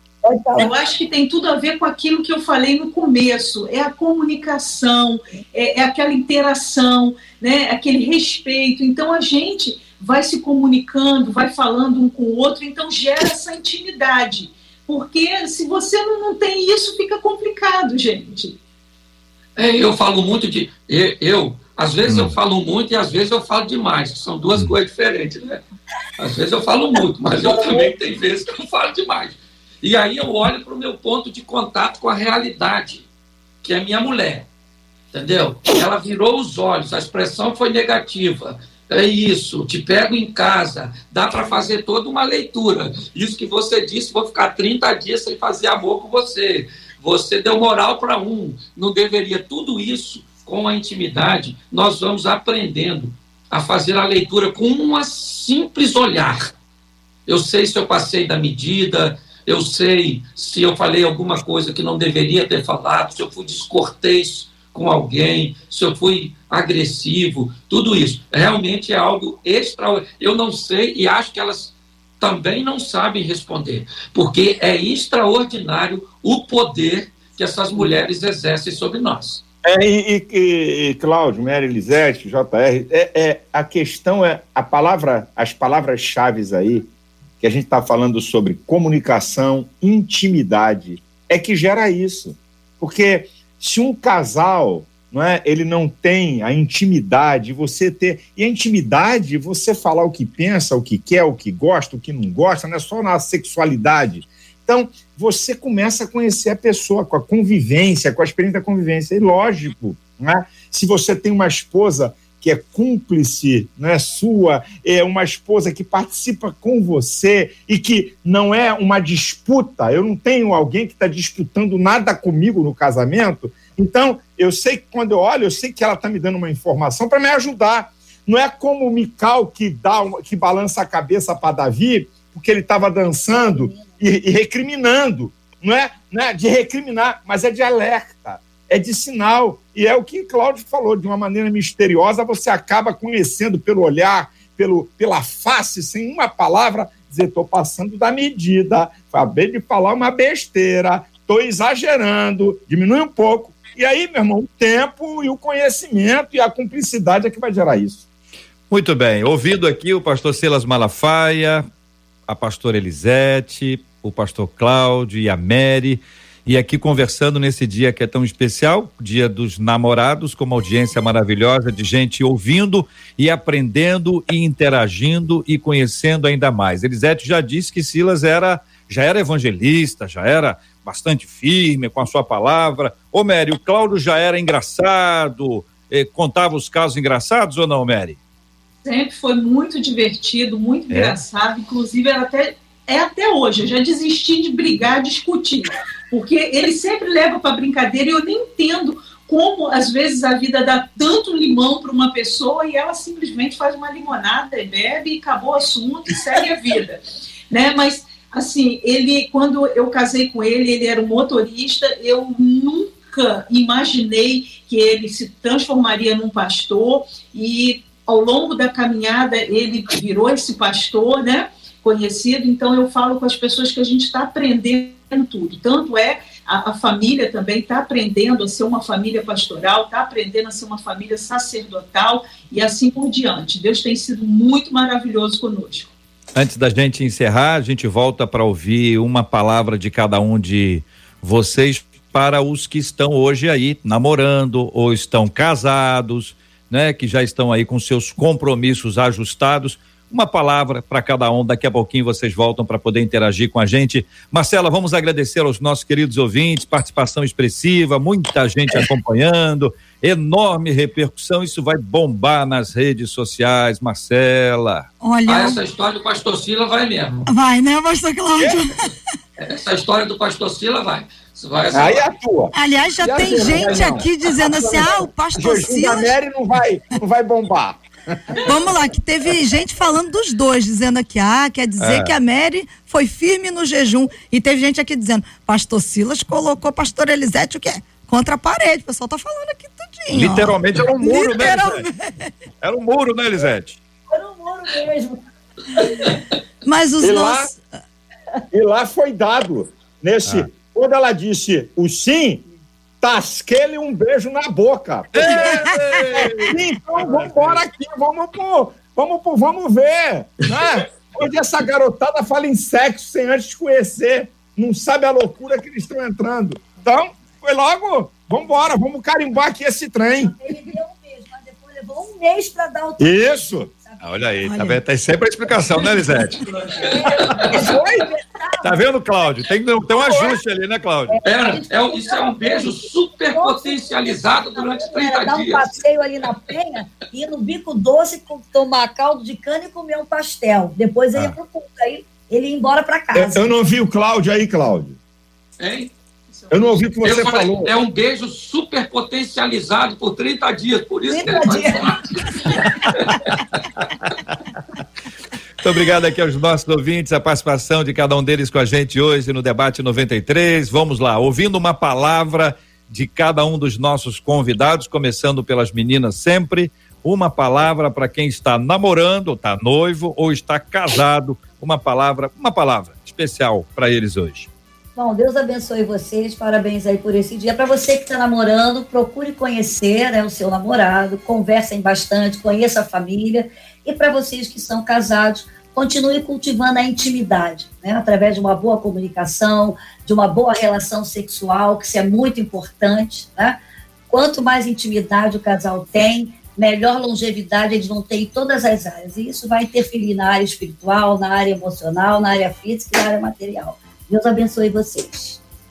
Eu acho que tem tudo a ver com aquilo que eu falei no começo, é a comunicação, é, é aquela interação, né, aquele respeito. Então a gente vai se comunicando, vai falando um com o outro, então gera essa intimidade. Porque se você não, não tem isso, fica complicado, gente. É, eu falo muito de. Eu, às vezes hum. eu falo muito e às vezes eu falo demais, que são duas hum. coisas diferentes, né? Às vezes eu falo muito, mas eu também tenho vezes que eu falo demais. E aí eu olho para o meu ponto de contato com a realidade, que é minha mulher. Entendeu? Ela virou os olhos, a expressão foi negativa. É isso, te pego em casa, dá para fazer toda uma leitura. Isso que você disse, vou ficar 30 dias sem fazer amor com você. Você deu moral para um, não deveria. Tudo isso, com a intimidade, nós vamos aprendendo a fazer a leitura com um simples olhar. Eu sei se eu passei da medida, eu sei se eu falei alguma coisa que não deveria ter falado, se eu fui descortês com alguém, se eu fui agressivo, tudo isso. Realmente é algo extraordinário. Eu não sei e acho que elas também não sabem responder, porque é extraordinário o poder que essas mulheres exercem sobre nós. É, e, e, e Cláudio, Mary Elisete, JR, é, é, a questão é a palavra, as palavras-chave aí, que a gente está falando sobre comunicação, intimidade, é que gera isso. Porque se um casal não é, ele não tem a intimidade, você ter. E a intimidade, você falar o que pensa, o que quer, o que gosta, o que não gosta, não é só na sexualidade então, você começa a conhecer a pessoa com a convivência, com a experiência da convivência. E lógico, né? se você tem uma esposa que é cúmplice, não é sua, é uma esposa que participa com você e que não é uma disputa. Eu não tenho alguém que está disputando nada comigo no casamento. Então, eu sei que quando eu olho, eu sei que ela está me dando uma informação para me ajudar. Não é como o Mical que dá, que balança a cabeça para Davi, porque ele estava dançando e, e recriminando. Não é, não é de recriminar, mas é de alerta é de sinal. E é o que Cláudio falou, de uma maneira misteriosa, você acaba conhecendo pelo olhar, pelo, pela face, sem uma palavra, dizer, estou passando da medida, acabei de falar uma besteira, estou exagerando, diminui um pouco. E aí, meu irmão, o tempo e o conhecimento e a cumplicidade é que vai gerar isso. Muito bem, ouvindo aqui o pastor Silas Malafaia, a pastora Elisete, o pastor Cláudio e a Mary e aqui conversando nesse dia que é tão especial, dia dos namorados, com uma audiência maravilhosa de gente ouvindo e aprendendo e interagindo e conhecendo ainda mais. Elisete já disse que Silas era já era evangelista, já era bastante firme com a sua palavra. Ô, Mary, o Cláudio já era engraçado, eh, contava os casos engraçados ou não, Mary? Sempre foi muito divertido, muito é. engraçado, inclusive era até é até hoje. Eu já desisti de brigar, discutir, porque ele sempre leva para brincadeira e eu nem entendo como às vezes a vida dá tanto limão para uma pessoa e ela simplesmente faz uma limonada e bebe e acabou o assunto e segue a vida, né? Mas assim, ele quando eu casei com ele, ele era um motorista, eu nunca imaginei que ele se transformaria num pastor e ao longo da caminhada ele virou esse pastor, né? Conhecido, então eu falo com as pessoas que a gente está aprendendo tudo. Tanto é a, a família também está aprendendo a ser uma família pastoral, está aprendendo a ser uma família sacerdotal e assim por diante. Deus tem sido muito maravilhoso conosco. Antes da gente encerrar, a gente volta para ouvir uma palavra de cada um de vocês para os que estão hoje aí namorando ou estão casados, né, que já estão aí com seus compromissos ajustados uma palavra para cada um. Daqui a pouquinho vocês voltam para poder interagir com a gente. Marcela, vamos agradecer aos nossos queridos ouvintes, participação expressiva, muita gente acompanhando, enorme repercussão. Isso vai bombar nas redes sociais, Marcela. Olha, ah, essa história do Pastor Sila vai mesmo. Vai, né, Pastor Cláudio? Essa história do Pastor Sila vai. Vai Aí é a tua. Aliás, já tem gente aqui dizendo assim: ah, o pastor Silas. A Mary não vai, não vai bombar. Vamos lá, que teve gente falando dos dois, dizendo aqui, ah, quer dizer é. que a Mary foi firme no jejum. E teve gente aqui dizendo, pastor Silas colocou pastor Elisete o quê? Contra a parede. O pessoal tá falando aqui tudinho. Literalmente ó. era um muro, né, Elisete? Era um muro, né, Elisete? Era um muro mesmo. Mas os e nossos... Lá, e lá foi dado, nesse... Ah. Quando ela disse o sim, tasquei-lhe um beijo na boca. então, vamos embora aqui, vamos pro, vamos pro, vamos ver, né? Onde essa garotada fala em sexo sem antes conhecer, não sabe a loucura que eles estão entrando. Então, foi logo, vamos embora, vamos carimbar aqui esse trem. Ele deu um beijo, mas depois levou um mês para dar o Isso. Olha aí, tá Olha. tá vendo? Tem sempre a explicação, né, Lisete? tá vendo, Cláudio? Tem, tem um ajuste ali, né, Cláudio? É, é, isso é um beijo super potencializado durante 30 é, dar um passeio ali na penha, ir no bico doce, tomar caldo de cana e comer um pastel. Depois ele ah. ia pro culto, aí ele ia embora para casa. Eu, eu, não vi o Cláudio aí, Cláudio. Hein? Eu não ouvi o que você falei, falou. É um beijo super potencializado por 30 dias, por isso 30 que ele dias. Muito obrigado aqui aos nossos ouvintes, a participação de cada um deles com a gente hoje no debate 93. Vamos lá, ouvindo uma palavra de cada um dos nossos convidados, começando pelas meninas sempre, uma palavra para quem está namorando, está noivo ou está casado, uma palavra, uma palavra especial para eles hoje. Bom, Deus abençoe vocês, parabéns aí por esse dia. Para você que está namorando, procure conhecer né, o seu namorado, conversem bastante, conheça a família. E para vocês que são casados, continue cultivando a intimidade, né, através de uma boa comunicação, de uma boa relação sexual, que isso é muito importante. Né? Quanto mais intimidade o casal tem, melhor longevidade eles vão ter em todas as áreas. E isso vai interferir na área espiritual, na área emocional, na área física e na área material. Deus abençoe vocês.